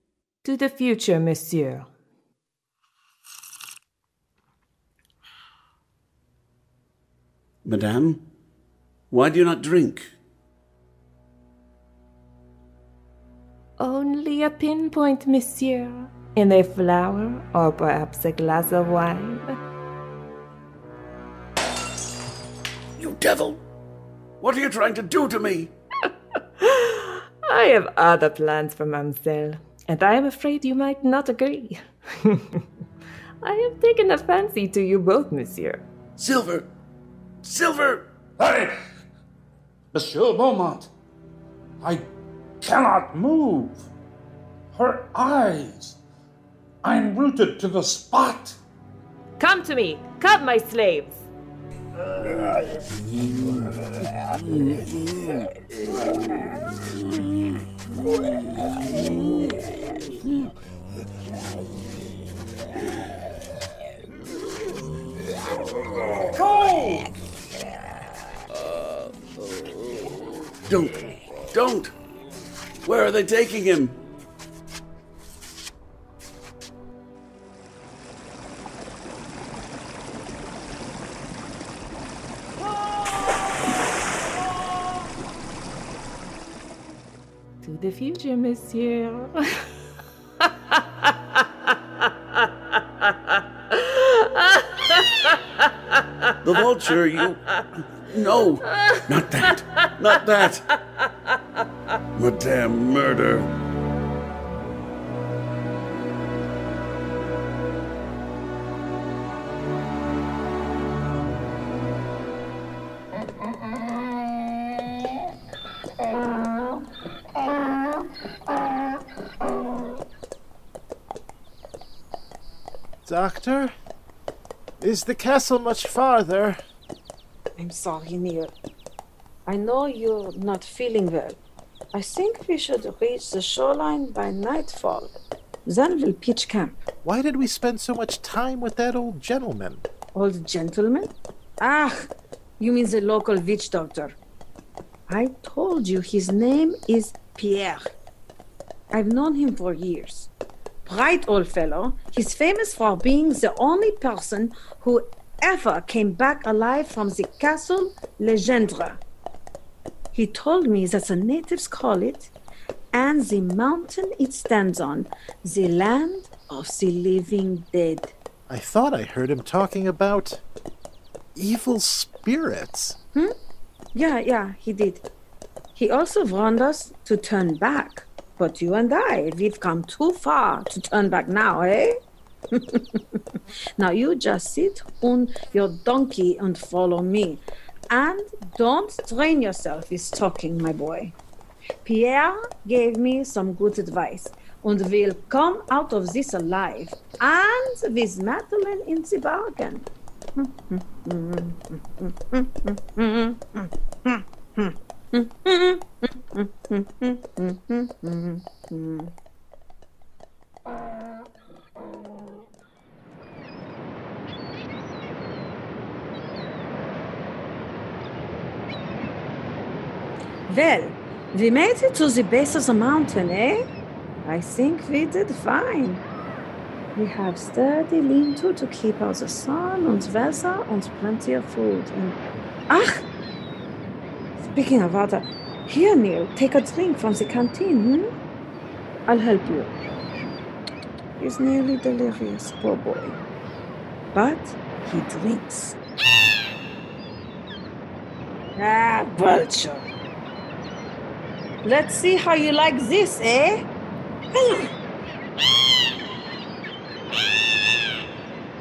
To the future, monsieur. Madame, why do you not drink? Only a pinpoint, monsieur. In a flower, or perhaps a glass of wine. You devil! What are you trying to do to me? I have other plans for Mamselle, and I am afraid you might not agree. I have taken a fancy to you both, monsieur. Silver! Silver! Hey! Monsieur Beaumont! I cannot move. Her eyes. I'm rooted to the spot. Come to me! Come, my slaves! Uh, Don't! Don't! Where are they taking him? Monsieur. The vulture, you. No! Not that! Not that! Madame Murder! Doctor? Is the castle much farther? I'm sorry, Neil. I know you're not feeling well. I think we should reach the shoreline by nightfall. Then we'll pitch camp. Why did we spend so much time with that old gentleman? Old gentleman? Ah, you mean the local witch doctor. I told you his name is Pierre. I've known him for years. Bright old fellow. He's famous for being the only person who ever came back alive from the castle Legendre. He told me that the natives call it, and the mountain it stands on, the land of the living dead. I thought I heard him talking about evil spirits. Hmm? Yeah, yeah, he did. He also warned us to turn back. But you and I, we've come too far to turn back now, eh? now you just sit on your donkey and follow me. And don't strain yourself with talking, my boy. Pierre gave me some good advice, and we'll come out of this alive, and with Madeline in the bargain. Well, we made it to the base of the mountain, eh? I think we did fine. We have sturdy lean-to to keep out the sun and weather and plenty of food. And ach, speaking of water, here, Neil, take a drink from the canteen. Hmm? I'll help you. He's nearly delirious, poor boy. But he drinks. Ah, vulture. Let's see how you like this, eh?